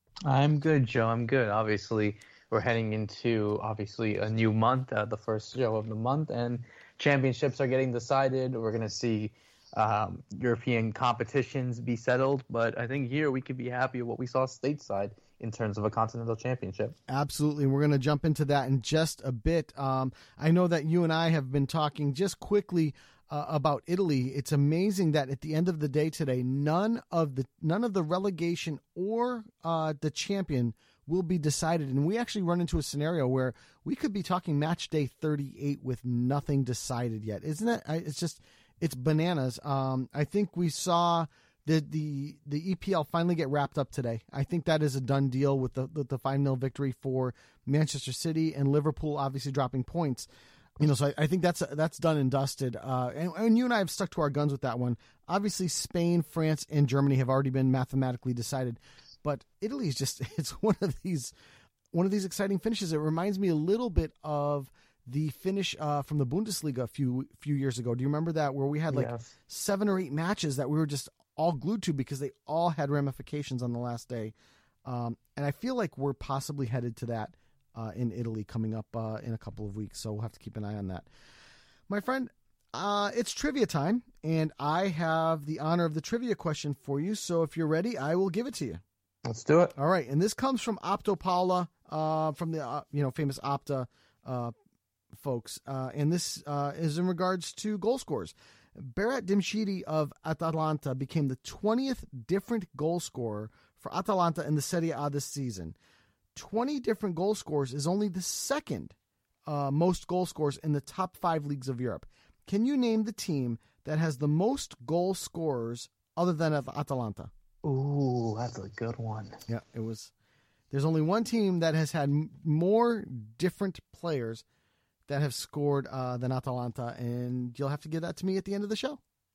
I'm good, Joe. I'm good. Obviously, we're heading into obviously a new month, uh, the first show of the month, and championships are getting decided. We're going to see um, European competitions be settled, but I think here we could be happy with what we saw stateside in terms of a continental championship. Absolutely. We're going to jump into that in just a bit. Um, I know that you and I have been talking just quickly uh, about Italy. It's amazing that at the end of the day today, none of the none of the relegation or uh, the champion will be decided, and we actually run into a scenario where we could be talking match day 38 with nothing decided yet, isn't it? It's just it's bananas. Um, I think we saw the the the EPL finally get wrapped up today. I think that is a done deal with the with the five 0 victory for Manchester City and Liverpool, obviously dropping points. You know, so I, I think that's that's done and dusted. Uh, and, and you and I have stuck to our guns with that one. Obviously, Spain, France, and Germany have already been mathematically decided, but Italy is just it's one of these one of these exciting finishes. It reminds me a little bit of the finish uh, from the Bundesliga a few few years ago. Do you remember that where we had like Yes. seven or eight matches that we were just all glued to because they all had ramifications on the last day. Um, and I feel like we're possibly headed to that uh, in Italy coming up uh, in a couple of weeks. So we'll have to keep an eye on that. My friend, uh, it's trivia time, and I have the honor of the trivia question for you. So if you're ready, I will give it to you. Let's do it. All right, and this comes from OptaPaolo, uh, from the uh, you know famous Opta uh, folks, uh, and this uh, is in regards to goal scores. Berat Djimsiti of Atalanta became the 20th different goal scorer for Atalanta in the Serie A this season. 20 different goal scores is only the second uh, most goal scores in the top five leagues of Europe. Can you name the team that has the most goal scorers other than At- Atalanta? Ooh, that's a good one. Yeah, it was. There's only one team that has had more different players that have scored uh, than Atalanta, and you'll have to give that to me at the end of the show.